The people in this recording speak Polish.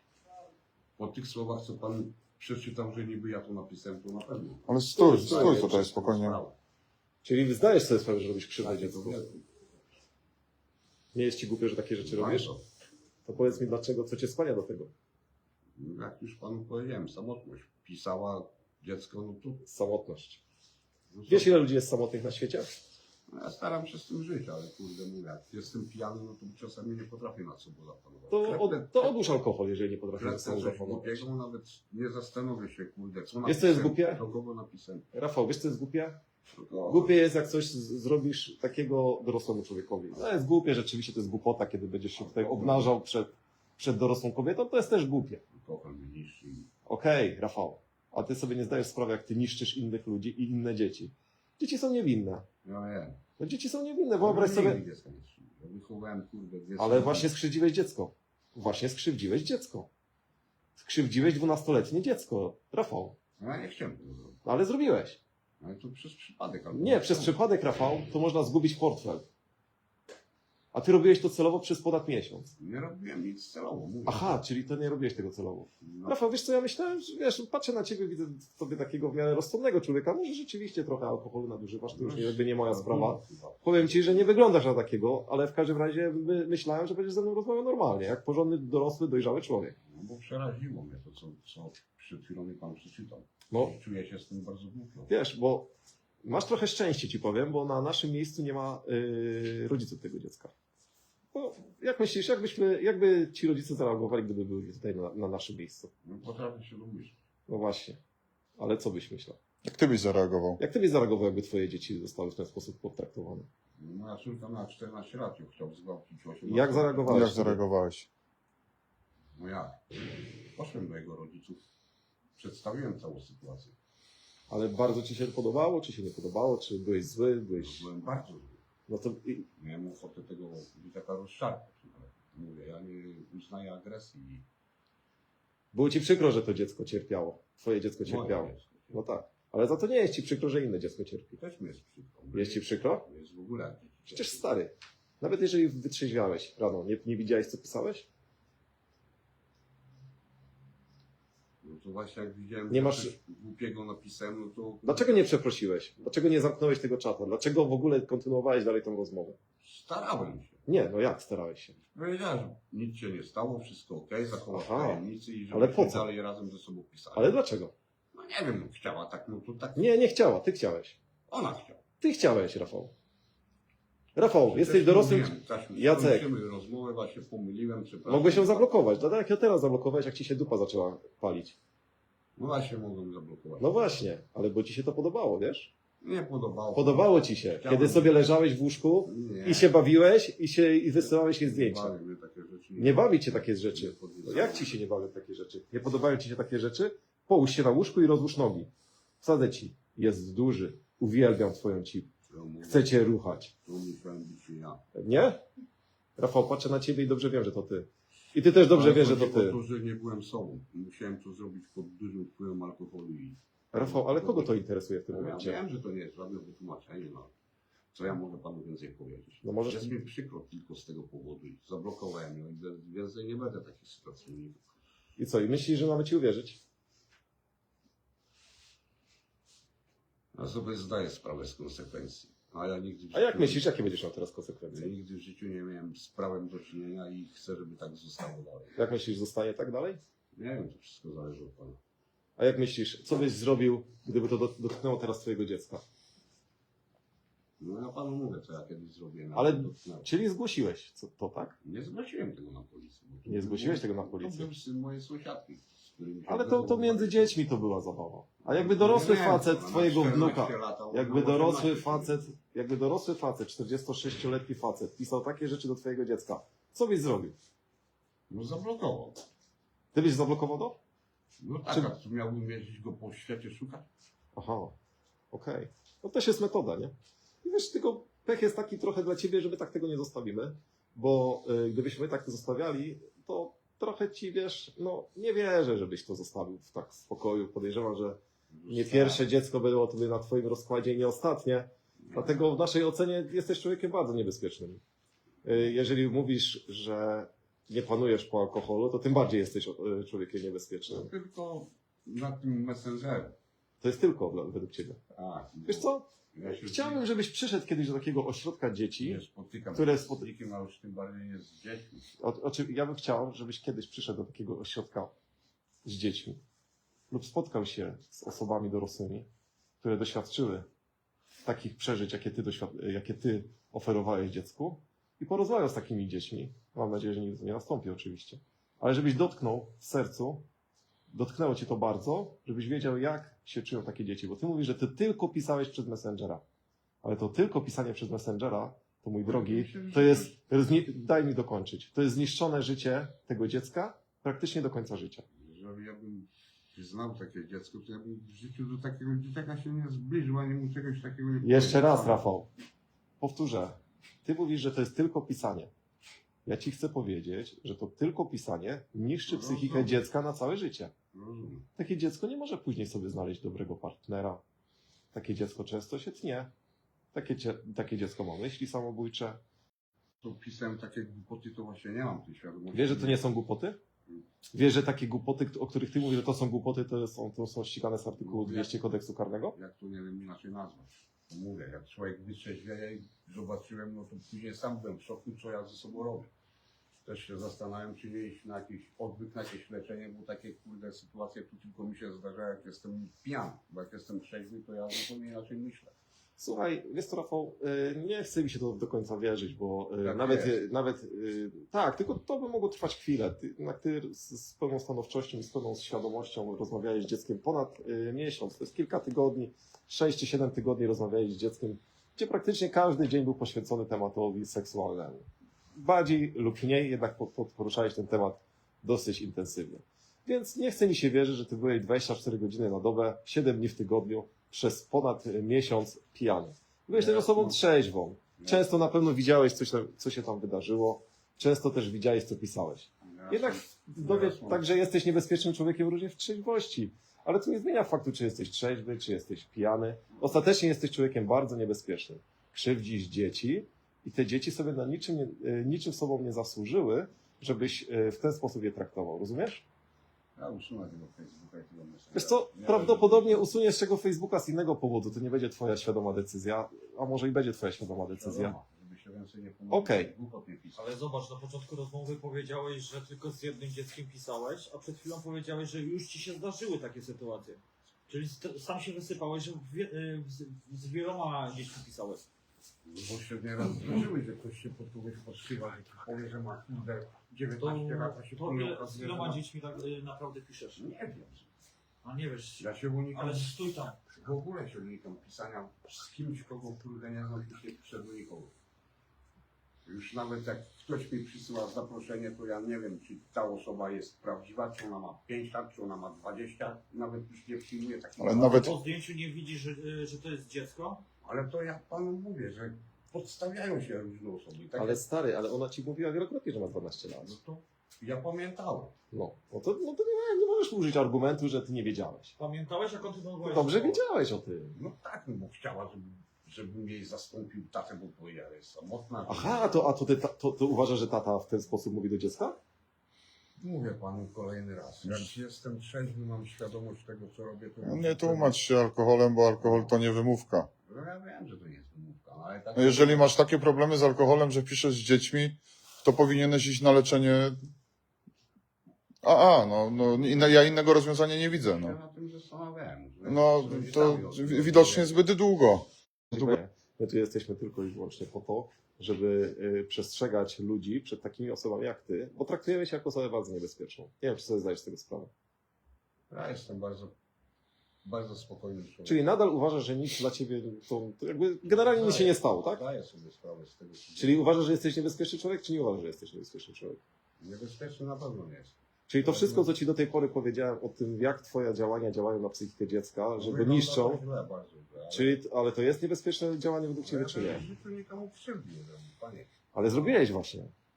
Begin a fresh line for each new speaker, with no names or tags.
Po tych słowach, co pan przeczytał, że niby ja to napisałem, to na pewno.
Ale stój,
Stój,
stój tutaj spokojnie.
Czyli zdajesz sobie sprawę, że robisz krzywdę dziecku. Nie jest ci głupio, że takie rzeczy robisz? To powiedz mi dlaczego, co cię skłania do tego?
Jak już panu powiedziałem, samotność. Pisała dziecko, no to...
Samotność.
No,
Wiesz, ile ludzi jest samotnych na świecie?
No ja staram się z tym żyć, ale kurde mówię, jak jestem pijany, no to czasami nie potrafię nad sobą zapanować.
To,
Klepnę-
to odłóż alkohol, jeżeli nie potrafisz
klepnę
ze sobą
coś
zapanować.
głupiego, nawet nie zastanowię się, kurde, co
Wiesz, co jest głupie?
Do kogo napisałem.
Rafał, wiesz co jest głupie?
Tylko-
Głupie jest, jak coś z- zrobisz takiego dorosłemu człowiekowi. No jest głupie, rzeczywiście to jest głupota, kiedy będziesz się tutaj obnażał przed, przed dorosłą kobietą, to jest też głupie.
Kocham mnie niższy i
Okej, Rafał, a ty sobie nie zdajesz sprawy, jak ty niszczysz innych ludzi i inne dzieci. Dzieci są niewinne.
Ja wiem.
No dzieci są niewinne, wyobraź
Ja
sobie.
nigdy dziecka nie skrzywdziłem. Ja wychowałem kurde dwie
Ale właśnie skrzywdziłeś dziecko. Właśnie skrzywdziłeś dziecko. Skrzywdziłeś dwunastoletnie dziecko. Rafał.
No Ja nie chciałem tego zrobić.
Ale zrobiłeś.
Ale to przez przypadek. albo
Nie, przez przypadek, Rafał, to można zgubić portfel. A ty robiłeś to celowo przez ponad miesiąc.
Nie robiłem nic celowo. Mówię.
Aha, czyli to nie robiłeś tego celowo.
No,
Rafał, wiesz co, ja myślałem, że wiesz, patrzę na ciebie, widzę w tobie takiego w miarę rozsądnego człowieka. Może rzeczywiście trochę alkoholu nadużywasz, to już nie, jakby nie moja sprawa. Powiem ci, że nie wyglądasz na takiego, ale w każdym razie my, myślałem, że będziesz ze mną rozmawiał normalnie, jak porządny, dorosły, dojrzały człowiek.
No bo przeraziło mnie to, co, co przed chwilą mi pan przeczytał.
No,
Czuję się z tym bardzo głupio.
wiesz, bo masz trochę szczęście, ci powiem, bo na naszym miejscu nie ma yy, rodziców tego dziecka. Bo jak myślisz, jakbyśmy, jakby ci rodzice zareagowali, gdyby byli tutaj na, na naszym miejscu?
No, potrafię się domyślić.
No właśnie. Ale co byś myślał?
Jak ty byś zareagował?
Jak ty byś zareagował, jakby twoje dzieci zostały w ten sposób potraktowane?
Moja córka miała 14 lat, ją chciał zgwałcić 18
Jak zareagowałeś?
Jak zareagowałeś?
No jak? Poszłem do jego rodziców, przedstawiłem całą sytuację.
Ale bardzo ci się podobało, czy się nie podobało, czy byłeś zły, byłeś...
Byłem bardzo zły.
No to
Miałem ochotę tego dzieciaka rozszarpać. ale Mówię, ja nie uznaję agresji. i
było ci przykro, że to dziecko cierpiało. Twoje dziecko cierpiało.
dziecko.
No tak. Ale za to nie jest ci przykro, że inne dziecko cierpi.
Też mi jest przykro.
Jest ci przykro?
Jest w ogóle.
Przecież stary. Nawet jeżeli wytrzeźwiałeś rano, nie, nie widziałeś, co pisałeś?
To właśnie jak widziałem,
Nie masz-
coś głupiego napisałem, no to
Dlaczego nie przeprosiłeś? Dlaczego nie zamknąłeś tego czata? Dlaczego w ogóle kontynuowałeś dalej tą rozmowę?
starałem się.
Nie, no jak starałeś się?
Powiedziałem, że nic się nie stało, wszystko ok, zachować
Aha.
tajemnicy i
Ale po
żebyśmy
co?
dalej razem ze sobą pisali.
Ale dlaczego?
No nie wiem, no chciała tak, no to tak.
Nie, nie chciała, ty chciałeś.
Ona chciała.
Ty chciałeś, Rafał. Rafał, jesteś dorosłym...
mówiłem, Kasiu,
Jacek.
rozmowę, właśnie pomyliłem, przepraszam.
Mogłeś ją zablokować. Dlatego jak ją teraz zablokowałeś, jak ci się dupa zaczęła palić.
No właśnie mogłem zablokować.
No właśnie, ale bo ci się to podobało, wiesz?
Nie podobało.
Podobało ci się,
Chciałem-
kiedy sobie leżałeś w łóżku
Nie.
i się bawiłeś i, się, i wysyłałeś jej zdjęcia.
Bawią mnie takie rzeczy.
Nie bawi cię takie rzeczy. No jak ci się nie bawią takie rzeczy? Nie podobają ci się takie rzeczy? Połóż się na łóżku i rozłóż nogi. Wsadzę ci. Jest duży. Uwielbiam twoją cip. Chcę cię ruchać.
To musiałem być ja.
Nie? Rafał, patrzę na ciebie i dobrze wiem, że to ty. I ty też dobrze
Ale
wiesz, że to
chodzi o
ty.
to, że nie byłem sobą. Musiałem to zrobić pod dużym wpływem alkoholu i...
Rafał, ale kogo to interesuje w tym
ja
momencie?
wiem, że to nie jest żadne wytłumaczenie, no. Co ja mogę panu więcej powiedzieć?
No możesz-
Jest mi przykro tylko z tego powodu i zablokowałem ją i więcej nie będę takich sytuacji unikał.
I co? I myślisz, że mamy ci uwierzyć?
Ja sobie zdaję sprawę z konsekwencji. A ja nigdy w
A jak
życiu-
myślisz, jakie będziesz miał teraz
Ja
konsekwencje?
nigdy w życiu nie miałem z prawem do czynienia i chcę, żeby tak zostało dalej.
Jak myślisz, zostanie tak dalej?
Nie wiem, to wszystko zależy od pana.
A jak myślisz, co byś zrobił, gdyby to dot- dotknęło teraz twojego dziecka?
No ja panu mówię, co ja kiedyś zrobiłem.
Ale-
to-
Czyli zgłosiłeś co, to, tak?
Nie zgłosiłem tego na policję. bo to
Nie zgłosiłeś tego na policję?
To był syn mojej sąsiadki. Się
Ale to, to między dziećmi to była zabawa. A jakby dorosły
Nie,
facet
ona
twojego
14
wnuka,
lata, ona
jakby
ma
dorosły
18
facet, jakby dorosły facet, 46-letni facet pisał takie rzeczy do twojego dziecka, co byś zrobił?
No zablokował.
Ty byś zablokował to?
No tak,
Czy-
a co miałbym jeździć go po świecie szukać?
Aha, okej. To też jest metoda, nie? I wiesz, tylko pech jest taki trochę dla ciebie, że my tak tego nie zostawimy, bo y, gdybyśmy tak to zostawiali, to trochę ci, wiesz, no nie wierzę, żebyś to zostawił w tak spokoju. Podejrzewam, że nie pierwsze dziecko było tobie na twoim rozkładzie i nie ostatnie. Dlatego w naszej ocenie jesteś człowiekiem bardzo niebezpiecznym. Y, Jeżeli mówisz, że nie panujesz po alkoholu, to tym bardziej jesteś y, człowiekiem
No
niebezpiecznym.
tylko na tym messengerze.
To jest tylko według ciebie.
Tak.
Wiesz co?
Ja się
Chciałbym, żebyś przyszedł kiedyś do takiego ośrodka dzieci.
nie spotykam
które
się z
spoty-
nikim, a już tym bardziej nie z dziećmi.
O, o czym ja bym chciał, żebyś kiedyś przyszedł do takiego ośrodka z dziećmi lub spotkał się z osobami dorosłymi, które doświadczyły takich przeżyć, jakie ty, doświad- jakie ty oferowałeś dziecku i porozmawiał z takimi dziećmi. Mam nadzieję, że nigdy to nie nastąpi oczywiście. Ale żebyś dotknął w sercu, dotknęło cię to bardzo, żebyś wiedział, jak się czują takie dzieci. Bo ty mówisz, że ty tylko pisałeś przez Messengera. Ale to tylko pisanie przez Messengera, to mój drogi, to jest, to jest nie, daj mi dokończyć, to jest zniszczone życie tego dziecka praktycznie do końca życia.
Jeżeli ja bym znał takie dziecko, to ja bym w życiu do takiego dzieciaka się nie zbliżył, ani mu czegoś takiego nie
Jeszcze raz, Rafał. powtórzę. Ty mówisz, że to jest tylko pisanie. Ja ci chcę powiedzieć, że to tylko pisanie niszczy
No,
psychikę dziecka na całe życie.
Rozumiem.
Takie dziecko nie może później sobie znaleźć dobrego partnera. Takie dziecko często się tnie. Takie, takie dziecko ma myśli samobójcze.
To pisałem takie głupoty, to właśnie nie mam tej świadomości.
Wiesz, że to nie są głupoty? Wiesz, że takie głupoty, o których ty mówisz, że to są głupoty, to są, to są ścigane z artykułu 200 kodeksu karnego?
Jak to nie wiem inaczej nazwać. Mówię, jak człowiek wytrzeźwieje i zobaczyłem, no to później sam byłem w szoku, co ja ze sobą robię. Też się zastanawiam, czy nie iść na jakiś odwyk, na jakieś leczenie, bo takie kurde sytuacje tu tylko mi się zdarza, jak jestem pijany. Bo jak jestem trzeźwy, to ja zupełnie inaczej myślę.
Słuchaj, wiesz co, Rafał, y, nie chce mi się to do końca wierzyć, bo y,
Tak
nawet,
jest.
nawet y, tak, tylko to by mogło trwać chwilę. Ty, ty z, pełną stanowczością i z pełną świadomością rozmawiałeś z dzieckiem ponad miesiąc, to jest kilka tygodni, 6 czy 7 tygodni rozmawiałeś z dzieckiem, gdzie praktycznie każdy dzień był poświęcony tematowi seksualnemu. Bardziej lub mniej, jednak po, po, poruszałeś ten temat dosyć intensywnie. Więc nie chce mi się wierzyć, że ty byłeś 24 godziny na dobę, 7 dni w tygodniu, przez ponad y, miesiąc pijany. Byłeś też osobą
no.
trzeźwą. Często na pewno widziałeś coś, co się tam wydarzyło. Często też widziałeś, co pisałeś. Jednak
sam-
dowiesz
ja
tak, że jesteś niebezpiecznym człowiekiem również w trzeźwości. Ale to nie zmienia faktu, czy jesteś trzeźwy, czy jesteś pijany. Ostatecznie jesteś człowiekiem bardzo niebezpiecznym. Krzywdzisz dzieci i te dzieci sobie na niczym, y, niczym sobą nie zasłużyły, żebyś y, w ten sposób je traktował. Rozumiesz?
Ja usunę tego Facebooka i tego Messengera.
Wiesz co,
Nie
prawdopodobnie usuniesz tego Facebooka z innego powodu. To nie będzie twoja świadoma decyzja, a może i będzie twoja świadoma decyzja. Okej.
Pisać.
Ale zobacz, na początku rozmowy powiedziałeś, że tylko z jednym dzieckiem pisałeś, a przed chwilą powiedziałeś, że już ci się zdarzyły takie sytuacje. Czyli sam się wysypałeś, że y, z, z wieloma dziećmi pisałeś.
Bo się nieraz zdarzyły, że ktoś się pod kogoś podszywa, ci powie, że ma kurde
To,
19 lat, a się
to
później
wie, z
okazuje, że ma-
dziećmi tak y, naprawdę piszesz.
Nie wiem.
A nie wiesz,
Ja się unikam,
ale stój tam.
w ogóle się unikam pisania z kimś, kogo kurde nie znam, się do nikogo. Już nawet jak ktoś mi przysyła zaproszenie, to ja nie wiem, czy ta osoba jest prawdziwa, czy ona ma 5 lat, czy ona ma 20, nawet już nie przyjmuję takich
Ale nawet-
Po zdjęciu nie widzisz, że, y, że to jest dziecko?
Ale to ja panu mówię, że podstawiają się różne osoby. Tak
Ale
jak-
stary, ale ona ci mówiła wielokrotnie, że ma 12 lat.
no to ja pamiętałem.
No, no to, no to nie, nie możesz użyć argumentu, że ty nie wiedziałeś.
Pamiętałeś, a kontynuowałeś?
Dobrze
szkołę?
wiedziałeś o tym.
No tak, no bo chciała, żeby, żebym jej zastąpił tatę, bo powiedziała, że jest samotna.
Aha, a to, a to, ty, ta- to, to uważasz, że tata w ten sposób mówi do dziecka?
Mówię panu kolejny raz. Jak jestem trzeźwy, mam świadomość tego, co robię, to...
No nie tłumacz się alkoholem, bo alkohol to nie wymówka.
No ja wiem, że to nie jest wymówka, no ale tak...
No jeżeli masz takie problemy z alkoholem, że piszesz z dziećmi, to powinieneś iść na leczenie. A, a no, no inne, ja innego rozwiązania nie widzę.
Ja
No,
na tym zastanawiałem. że
no to wi- widocznie zbyt długo.
Dziękuję. My tu jesteśmy tylko i wyłącznie po to, żeby y, przestrzegać ludzi przed takimi osobami jak ty, bo traktujemy się jako osobę bardzo niebezpieczną. Nie wiem, czy sobie zdajesz z tego sprawę.
Ja jestem bardzo, bardzo spokojny człowiek.
Czyli nadal uważasz, że nic dla ciebie, to, jakby generalnie nic się nie stało, tak?
Zdaję sobie sprawę z tego, co
Czyli uważasz, że jesteś niebezpieczny człowiek, czy nie uważasz, że jesteś niebezpieczny człowiek?
Niebezpieczny na pewno nie jest.
Czyli to wszystko, co ci do tej pory powiedziałem o tym, jak twoje działania działają na psychikę dziecka, że go
Wygląda
niszczą,
to Źle, bardzo źle, ale...
czyli, ale to jest niebezpieczne działanie według ciebie,
ja
czy nie?
w życiu nikomu krzywdy nie zrobił, panie.
Ale zrobiłeś właśnie.